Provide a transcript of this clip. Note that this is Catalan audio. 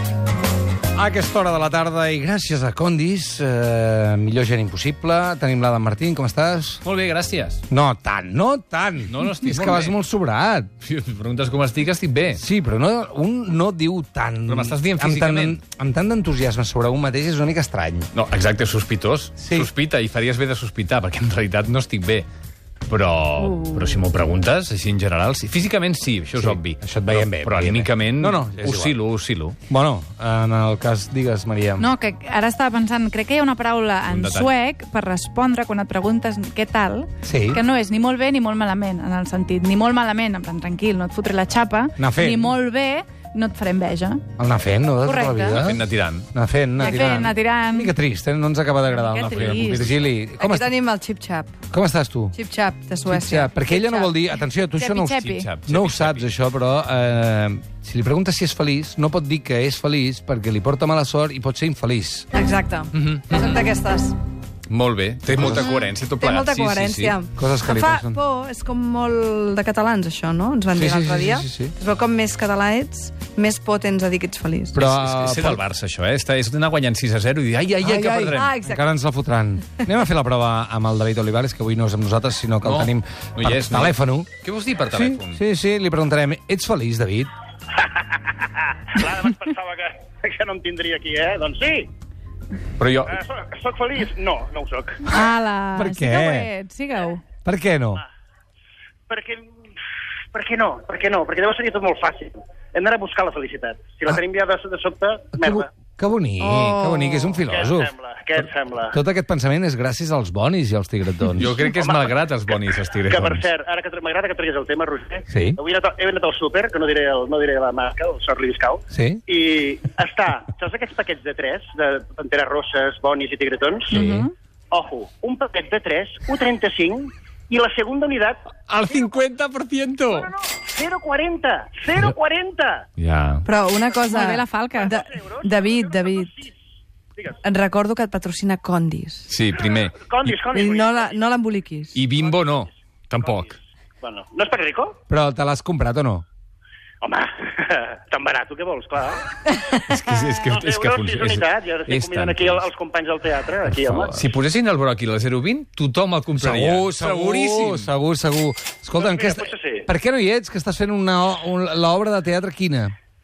A aquesta hora de la tarda i gràcies a Condis, eh, millor gent impossible, tenim l'Adam Martín, com estàs? Molt bé, gràcies. No tant, no tant. No, no, estic És molt que vas bé. molt sobrat. Si em preguntes com estic, estic bé. Sí, però no, un no diu tant. Però m'estàs dient Amb tant- físicament. Amb tant d'entusiasme sobre un mateix és una mica estrany. No, exacte, sospitós. Sí. Sospita, i faries bé de sospitar, perquè en realitat no estic bé. Però, uh. però si m'ho preguntes, així en general, sí. físicament sí, això és Sí, obvi. això et veiem però, bé, Però veiem bé. anímicament No, no, és igual. oscil·lo, oscil·lo. Bueno, en el cas, digues, Maria. No, que ara estava pensant, crec que hi ha una paraula Un en detall. suec per respondre quan et preguntes què tal, Sí. que no és ni molt bé ni molt malament, en el sentit, ni molt malament, en plan, tranquil, no et fotré la xapa, Anar fent. ni molt bé, no et faré enveja. El anar fent, no? De tota Correcte. La Anar fent, vida. anar tirant. Anar fent, anar Anar fent, tirant. anar tirant. Una mica trist, eh? No ens acaba d'agradar Una anar mica fent. trist. Virgili, com, Aquí est... tenim el xip-xap. com estàs tu? Xip-xap de Xip-xap. Suècia. Perquè ella no Xip-xap. vol dir... Atenció, tu això no ho Xepi-xepi. Xip, xap, No ho xepi, saps, xepi. això, però eh, si li preguntes si és feliç, no pot dir que és feliç perquè li porta mala sort i pot ser infeliç. Exacte. Mhm, Són d'aquestes. Molt bé. Té molta coherència, tot Té plegat. molta Sí, sí, coherència. Sí, Coses que Em li fa passen. por, és com molt de catalans, això, no? Ens van Sí, dir sí, l'altre sí, dia. sí, sí, sí. Es veu com més català ets, més pot ens a dir que ets feliç. Però, És, és, és ser del Barça, això, eh? Està, és anar guanyant 6 a 0 i dir, ai, ai, ai, ai que perdrem. ai. Ah, exacte. encara ens la fotran. Anem a fer la prova amb el David Olivares, que avui no és amb nosaltres, sinó que el tenim no hi per és, no. telèfon. Què vols dir per Sí, telèfon? sí, sí, li preguntarem, ets feliç, David? Clar, abans pensava que, que no em tindria aquí, eh? Doncs sí, Però jo... eh, soc, soc feliç? No, no ho soc. Ala, Per sí que ho què? ets, sí que ho. Per què no? Ah, Perquè, perquè no, perquè no, perquè llavors seria tot molt fàcil. Hem d'anar a buscar la felicitat. Si la Ah. tenim ja de, de sobte, Que, bo- merda. que bonic, oh. que bonic, és un Què et filòsof. sembla? Què et sembla? Tot aquest pensament és gràcies als bonis i als tigretons. Jo crec que és malgrat els bonis, els tigres. Que, per cert, ara que tra- m'agrada que treguis el tema, Roger, Sí. avui he anat, al- he anat al súper, que no diré, el, no diré la marca, el Sorry Discau, Sí. i està, saps aquests paquets de tres, de panteres rosses, bonis i tigretons? Sí. Ojo, un paquet de tres, 1,35, i la segunda unitat Al 50%! No, no, 0,40. 0,40. Ja. Però una cosa... Molt bé, la falca. Da David, David, Digues. et recordo que et patrocina Condis. Sí, primer. Condis, I condis. no la- no l'emboliquis. I bimbo no, tampoc. Bueno, no és per rico? Però te l'has comprat o no? Home, tan barat, què vols, clar. És que, és que, Dos euros, sis unitats, i ara estic convidant aquí el- els companys del teatre, aquí, home. Si posessin el broc i la 020, tothom el compraria. Seguríssim. segur, segur. Escolta, Doncs mira, que potser sí. per què no hi ets? Que estàs fent una, o- un, l'obra de teatre quina?